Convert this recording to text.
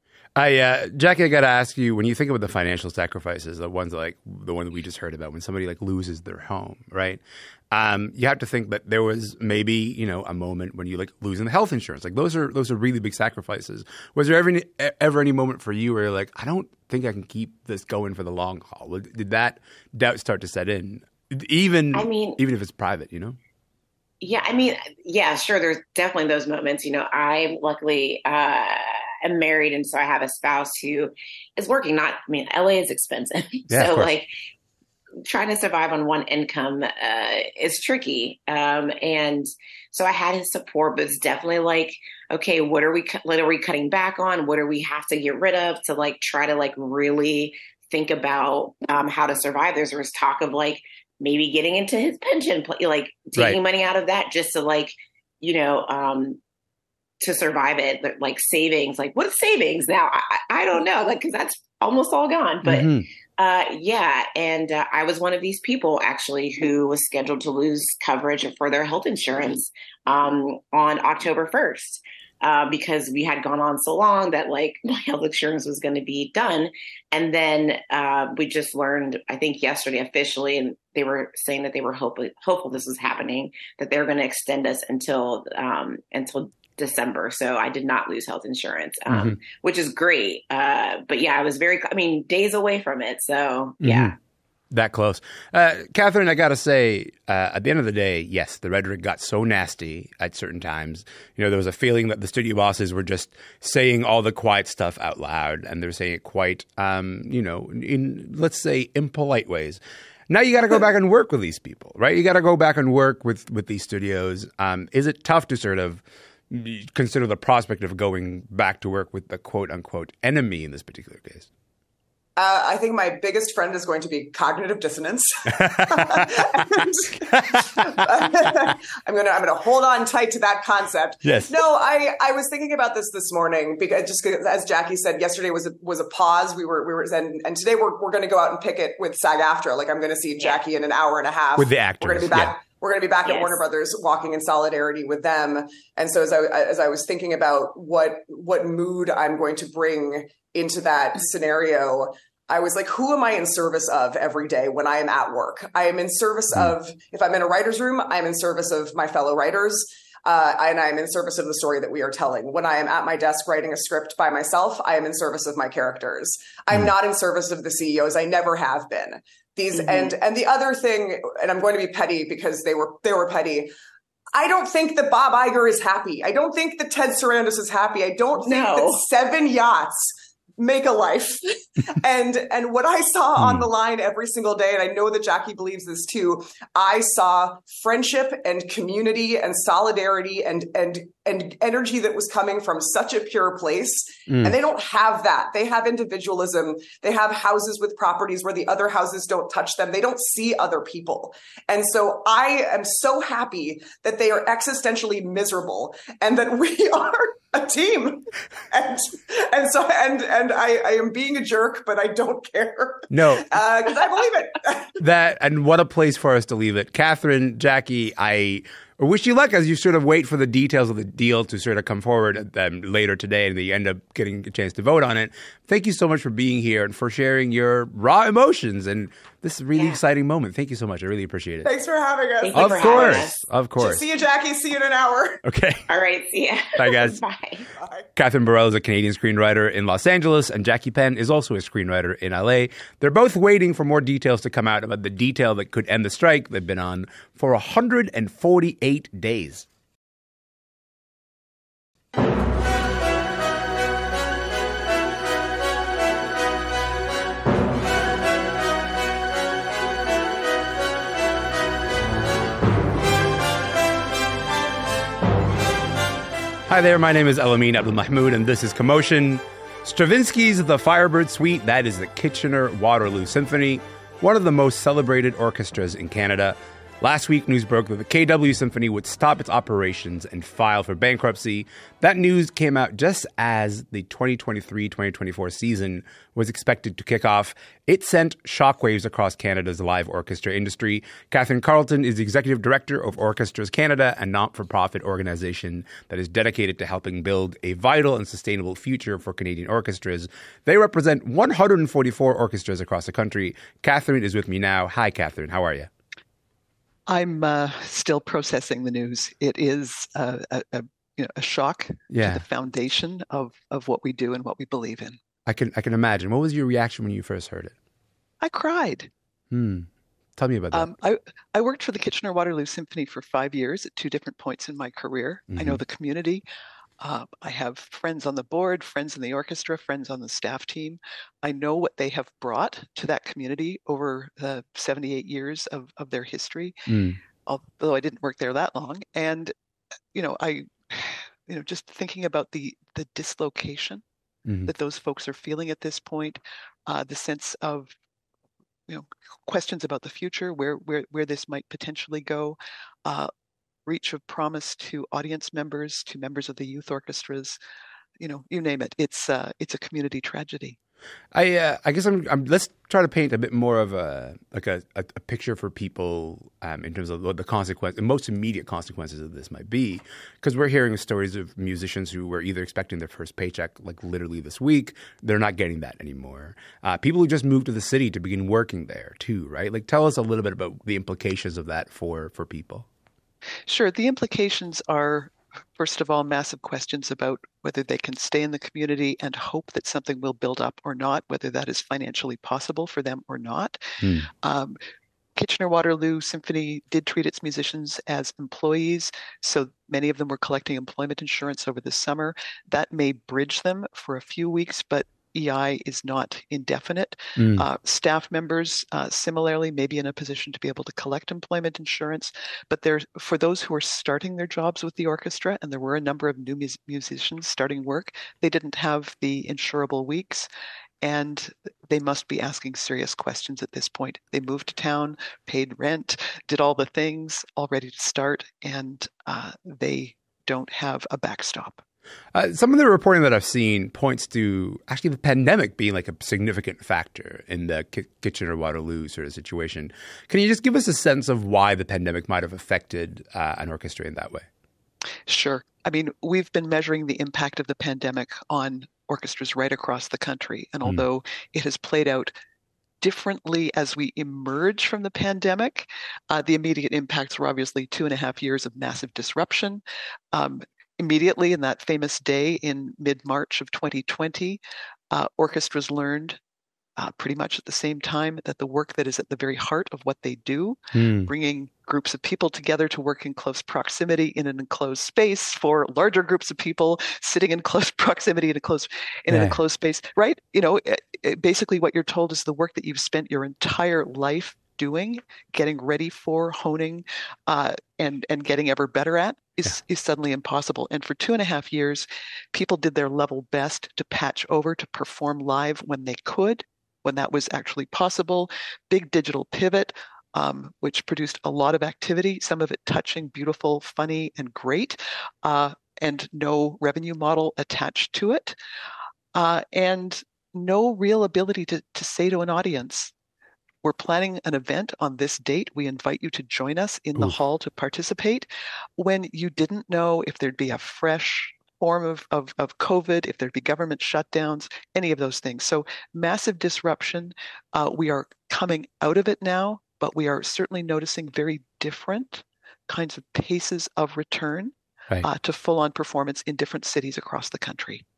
I, uh, Jackie, I got to ask you: when you think about the financial sacrifices, the ones like the one that we just heard about, when somebody like loses their home, right? Um, you have to think that there was maybe you know a moment when you like losing the health insurance. Like those are those are really big sacrifices. Was there ever any, ever any moment for you where you're like, I don't think I can keep this going for the long haul? Did that doubt start to set in? Even I mean, even if it's private, you know. Yeah, I mean, yeah, sure. There's definitely those moments. You know, I luckily uh, am married, and so I have a spouse who is working. Not, I mean, LA is expensive, yeah, so like trying to survive on one income uh, is tricky. Um, and so I had his support, but it's definitely like, okay, what are we, what are we cutting back on? What do we have to get rid of to like try to like really think about um, how to survive? There's, there's talk of like maybe getting into his pension, like taking right. money out of that just to like, you know, um, to survive it, like savings, like what savings now? I, I don't know, like, cause that's almost all gone, but, mm-hmm. uh, yeah. And, uh, I was one of these people actually who was scheduled to lose coverage for their health insurance, um, on October 1st uh, because we had gone on so long that like my health insurance was going to be done. And then uh, we just learned, I think yesterday officially, and they were saying that they were hopeful, hopeful this was happening, that they're going to extend us until um, until December. So I did not lose health insurance, um, mm-hmm. which is great. Uh, but yeah, I was very, I mean, days away from it. So yeah. Mm-hmm. That close. Uh, Kathryn, I got to say, uh, at the end of the day, yes, the rhetoric got so nasty at certain times. You know, there was a feeling that the studio bosses were just saying all the quiet stuff out loud, and they're saying it quite, um, you know, in, let's say, impolite ways. Now you got to go back and work with these people, right? You got to go back and work with, with these studios. Um, is it tough to sort of consider the prospect of going back to work with the quote unquote enemy in this particular case? Uh, I think my biggest friend is going to be cognitive dissonance. I'm gonna I'm gonna hold on tight to that concept. Yes. No, I I was thinking about this this morning because just as Jackie said, yesterday was a, was a pause. We were we were and, and today we're we're going to go out and picket with SAG-AFTRA. Like I'm going to see Jackie in an hour and a half with the actors. We're going to be back. Yeah we're going to be back yes. at Warner Brothers walking in solidarity with them. And so as I, as I was thinking about what, what mood I'm going to bring into that scenario, I was like, who am I in service of every day when I am at work? I am in service mm. of, if I'm in a writer's room, I'm in service of my fellow writers. uh, and I am in service of the story that we are telling. When I am at my desk writing a script by myself, I am in service of my characters. I'm mm. not in service of the CEOs. I never have been. These mm-hmm. and and the other thing, and I'm going to be petty because they were they were petty. I don't think that Bob Iger is happy. I don't think that Ted Sarandos is happy. I don't think no. that seven yachts make a life. and and what I saw on hmm. the line every single day, and I know that Jackie believes this too, I saw friendship and community and solidarity and and and energy that was coming from such a pure place. Mm. And they don't have that. They have individualism. They have houses with properties where the other houses don't touch them. They don't see other people. And so I am so happy that they are existentially miserable and that we are a team. And and so and and I, I am being a jerk, but I don't care. No. Because uh, I believe it. that and what a place for us to leave it. Kathryn, Jackie, I or wish you luck as you sort of wait for the details of the deal to sort of come forward um, later today and you end up getting a chance to vote on it. Thank you so much for being here and for sharing your raw emotions and this is a really yeah. exciting moment. Thank you so much. I really appreciate it. Thanks for having us. of course. Us. Of course. See you, Jackie. See you in an hour. Okay. All right. See ya. Bye, guys. Bye. Bye. Kathryn Borel is a Canadian screenwriter in Los Angeles, and Jackie Penn is also a screenwriter in LA. They're both waiting for more details to come out about the detail that could end the strike they've been on for 148 days. Hi there, my name is Elamin Abdelmahmoud, and this is Commotion. Stravinsky's The Firebird Suite, that is the Kitchener Waterloo Symphony, one of the most celebrated orchestras in Canada. Last week, news broke that the KW Symphony would stop its operations and file for bankruptcy. That news came out just as the 2023 2024 season was expected to kick off. It sent shockwaves across Canada's live orchestra industry. Katherine Carleton is the executive director of Orchestras Canada, a not for profit organization that is dedicated to helping build a vital and sustainable future for Canadian orchestras. They represent 144 orchestras across the country. Katherine is with me now. Hi, Katherine. How are you? I'm uh, still processing the news. It is a, a, a, you know, a shock yeah. to the foundation of, of what we do and what we believe in. I can I can imagine. What was your reaction when you first heard it? I cried. Hmm. Tell me about that. Um, I I worked for the Kitchener Waterloo Symphony for five years at two different points in my career. Mm-hmm. I know mm-hmm. the community. Uh, I have friends on the board, friends in the orchestra, friends on the staff team. I know what they have brought to that community over the 78 years of, of their history, mm. although I didn't work there that long. And, you know, I, you know, just thinking about the, the dislocation mm-hmm. that those folks are feeling at this point, uh, the sense of, you know, questions about the future, where, where, where this might potentially go, uh, reach of promise to audience members, to members of the youth orchestras, you know, you name it. It's uh, it's a community tragedy. I uh, I guess I'm, I'm, let's try to paint a bit more of a like a, a, a picture for people um, in terms of what the consequence, the most immediate consequences of this might be, because we're hearing stories of musicians who were either expecting their first paycheck like literally this week, they're not getting that anymore. Uh, people who just moved to the city to begin working there too, right? Like, tell us a little bit about the implications of that for for people. Sure. The implications are, first of all, massive questions about whether they can stay in the community and hope that something will build up or not, whether that is financially possible for them or not. Hmm. Um, Kitchener Waterloo Symphony did treat its musicians as employees, so many of them were collecting employment insurance over the summer. That may bridge them for a few weeks, but EI is not indefinite. Mm. Uh, staff members, uh, similarly, may be in a position to be able to collect employment insurance, but there, for those who are starting their jobs with the orchestra, and there were a number of new mus- musicians starting work, they didn't have the insurable weeks. And they must be asking serious questions at this point. They moved to town, paid rent, did all the things, all ready to start, and uh, they don't have a backstop. Uh, some of the reporting that I've seen points to actually the pandemic being like a significant factor in the K- Kitchener Waterloo sort of situation. Can you just give us a sense of why the pandemic might have affected uh, an orchestra in that way? Sure. I mean, we've been measuring the impact of the pandemic on orchestras right across the country. And hmm. although mm. it has played out differently as we emerge from the pandemic. Uh, the immediate impacts were obviously two and a half years of massive disruption. Um, immediately, in that famous day in mid March of 2020, uh, orchestras learned uh, pretty much at the same time that the work that is at the very heart of what they do, mm. bringing groups of people together to work in close proximity in an enclosed space for larger groups of people sitting in close proximity in a close in yeah. an enclosed space, right? You know, it, it, basically what you're told is the work that you've spent your entire life doing, getting ready for, honing, uh, and and getting ever better at is yeah. is suddenly impossible. And for two and a half years, people did their level best to patch over to perform live when they could when that was actually possible. Big digital pivot, um, which produced a lot of activity, some of it touching, beautiful, funny, and great, uh, and no revenue model attached to it. Uh, and no real ability to, to say to an audience, we're planning an event on this date. We invite you to join us in Oof. the hall to participate. When you didn't know if there'd be a fresh form of, of, of COVID, if there'd be government shutdowns, any of those things. So, massive disruption. Uh, we are coming out of it now, but we are certainly noticing very different kinds of paces of return right. uh, to full on performance in different cities across the country.